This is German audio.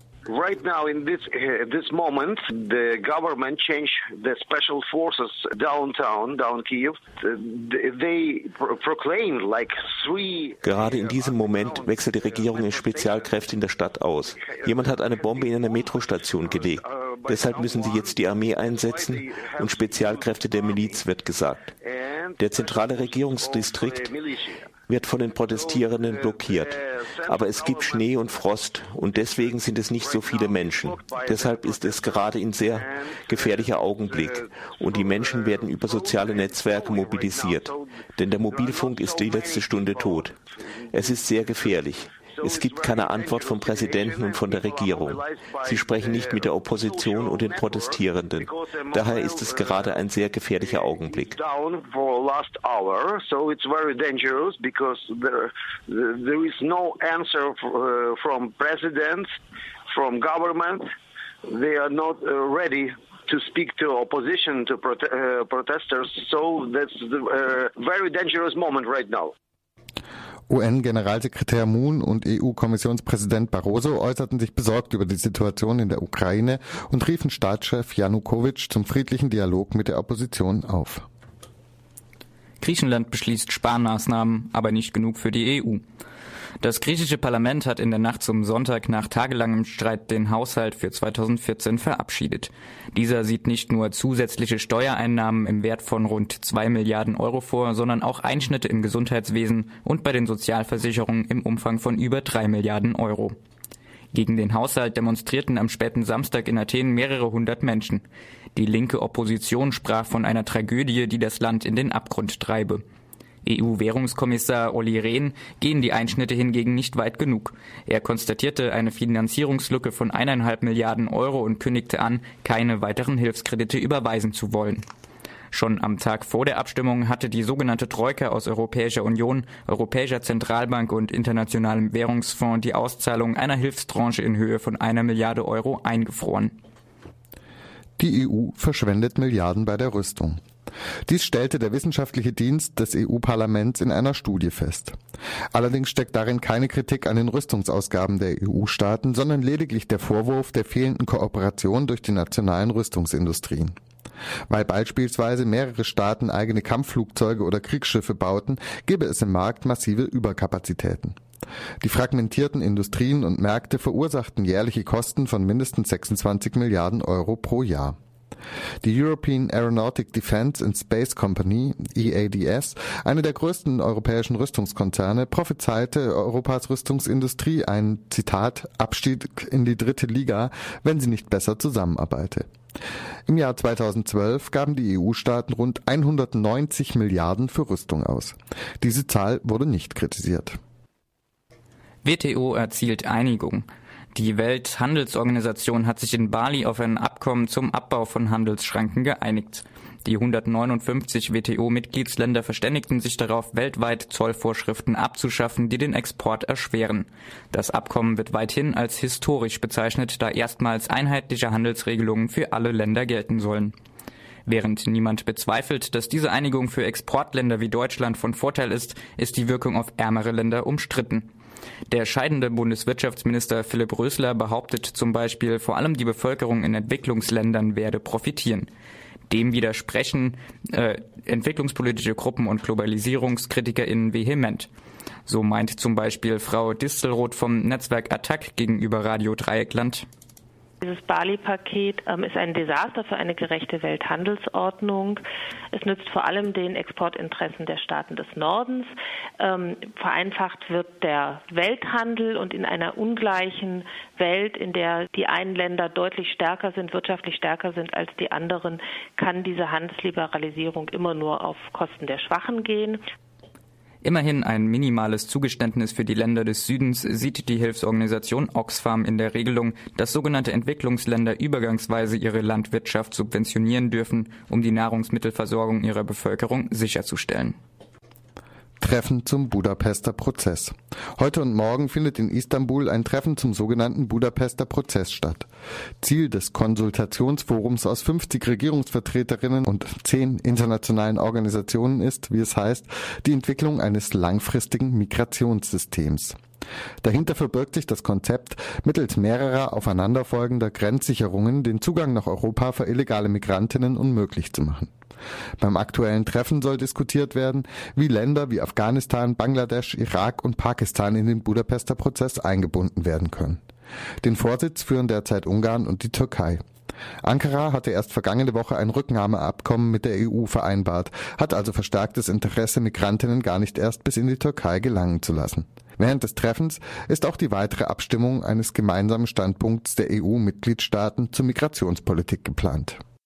Right now, in this uh, this moment, the government changed the special forces downtown, down Kiev. They proclaimed like three. Gerade in diesem Moment wechselt die Regierung in Spezialkräfte in der Stadt aus. Jemand hat eine Bombe in einer Metrostation gelegt. Deshalb müssen sie jetzt die Armee einsetzen und Spezialkräfte der Miliz, wird gesagt. Der zentrale Regierungsdistrikt wird von den Protestierenden blockiert. Aber es gibt Schnee und Frost und deswegen sind es nicht so viele Menschen. Deshalb ist es gerade ein sehr gefährlicher Augenblick und die Menschen werden über soziale Netzwerke mobilisiert. Denn der Mobilfunk ist die letzte Stunde tot. Es ist sehr gefährlich. Es gibt keine Antwort vom Präsidenten und von der Regierung. Sie sprechen nicht mit der Opposition und den Protestierenden. Daher ist es gerade ein sehr gefährlicher Augenblick. from government. They are not uh, ready to speak to opposition, to prote uh, protesters. So that's a uh, very dangerous moment right now. UN-Generalsekretär Moon und EU-Kommissionspräsident Barroso äußerten sich besorgt über die Situation in der Ukraine und riefen Staatschef Janukowitsch zum friedlichen Dialog mit der Opposition auf. Griechenland beschließt Sparmaßnahmen, aber nicht genug für die EU. Das griechische Parlament hat in der Nacht zum Sonntag nach tagelangem Streit den Haushalt für 2014 verabschiedet. Dieser sieht nicht nur zusätzliche Steuereinnahmen im Wert von rund zwei Milliarden Euro vor, sondern auch Einschnitte im Gesundheitswesen und bei den Sozialversicherungen im Umfang von über drei Milliarden Euro. Gegen den Haushalt demonstrierten am späten Samstag in Athen mehrere hundert Menschen. Die linke Opposition sprach von einer Tragödie, die das Land in den Abgrund treibe. EU-Währungskommissar Olli Rehn gehen die Einschnitte hingegen nicht weit genug. Er konstatierte eine Finanzierungslücke von eineinhalb Milliarden Euro und kündigte an, keine weiteren Hilfskredite überweisen zu wollen. Schon am Tag vor der Abstimmung hatte die sogenannte Troika aus Europäischer Union, Europäischer Zentralbank und Internationalem Währungsfonds die Auszahlung einer Hilfstranche in Höhe von einer Milliarde Euro eingefroren. Die EU verschwendet Milliarden bei der Rüstung. Dies stellte der wissenschaftliche Dienst des EU-Parlaments in einer Studie fest. Allerdings steckt darin keine Kritik an den Rüstungsausgaben der EU-Staaten, sondern lediglich der Vorwurf der fehlenden Kooperation durch die nationalen Rüstungsindustrien. Weil beispielsweise mehrere Staaten eigene Kampfflugzeuge oder Kriegsschiffe bauten, gäbe es im Markt massive Überkapazitäten. Die fragmentierten Industrien und Märkte verursachten jährliche Kosten von mindestens 26 Milliarden Euro pro Jahr. Die European Aeronautic Defence and Space Company, EADS, eine der größten europäischen Rüstungskonzerne, prophezeite Europas Rüstungsindustrie ein Zitat Abstieg in die dritte Liga, wenn sie nicht besser zusammenarbeite. Im Jahr 2012 gaben die EU-Staaten rund 190 Milliarden für Rüstung aus. Diese Zahl wurde nicht kritisiert. WTO erzielt Einigung. Die Welthandelsorganisation hat sich in Bali auf ein Abkommen zum Abbau von Handelsschranken geeinigt. Die 159 WTO-Mitgliedsländer verständigten sich darauf, weltweit Zollvorschriften abzuschaffen, die den Export erschweren. Das Abkommen wird weithin als historisch bezeichnet, da erstmals einheitliche Handelsregelungen für alle Länder gelten sollen. Während niemand bezweifelt, dass diese Einigung für Exportländer wie Deutschland von Vorteil ist, ist die Wirkung auf ärmere Länder umstritten. Der scheidende Bundeswirtschaftsminister Philipp Rösler behauptet zum Beispiel, vor allem die Bevölkerung in Entwicklungsländern werde profitieren. Dem widersprechen äh, entwicklungspolitische Gruppen und GlobalisierungskritikerInnen vehement. So meint zum Beispiel Frau Distelroth vom Netzwerk Attac gegenüber Radio Dreieckland. Dieses Bali-Paket ähm, ist ein Desaster für eine gerechte Welthandelsordnung. Es nützt vor allem den Exportinteressen der Staaten des Nordens. Ähm, vereinfacht wird der Welthandel und in einer ungleichen Welt, in der die einen Länder deutlich stärker sind, wirtschaftlich stärker sind als die anderen, kann diese Handelsliberalisierung immer nur auf Kosten der Schwachen gehen. Immerhin ein minimales Zugeständnis für die Länder des Südens sieht die Hilfsorganisation Oxfam in der Regelung, dass sogenannte Entwicklungsländer übergangsweise ihre Landwirtschaft subventionieren dürfen, um die Nahrungsmittelversorgung ihrer Bevölkerung sicherzustellen. Treffen zum Budapester Prozess. Heute und morgen findet in Istanbul ein Treffen zum sogenannten Budapester Prozess statt. Ziel des Konsultationsforums aus 50 Regierungsvertreterinnen und 10 internationalen Organisationen ist, wie es heißt, die Entwicklung eines langfristigen Migrationssystems. Dahinter verbirgt sich das Konzept, mittels mehrerer aufeinanderfolgender Grenzsicherungen den Zugang nach Europa für illegale Migrantinnen unmöglich zu machen. Beim aktuellen Treffen soll diskutiert werden, wie Länder wie Afghanistan, Bangladesch, Irak und Pakistan in den Budapester Prozess eingebunden werden können. Den Vorsitz führen derzeit Ungarn und die Türkei. Ankara hatte erst vergangene Woche ein Rücknahmeabkommen mit der EU vereinbart, hat also verstärktes Interesse, Migrantinnen gar nicht erst bis in die Türkei gelangen zu lassen. Während des Treffens ist auch die weitere Abstimmung eines gemeinsamen Standpunkts der EU-Mitgliedstaaten zur Migrationspolitik geplant.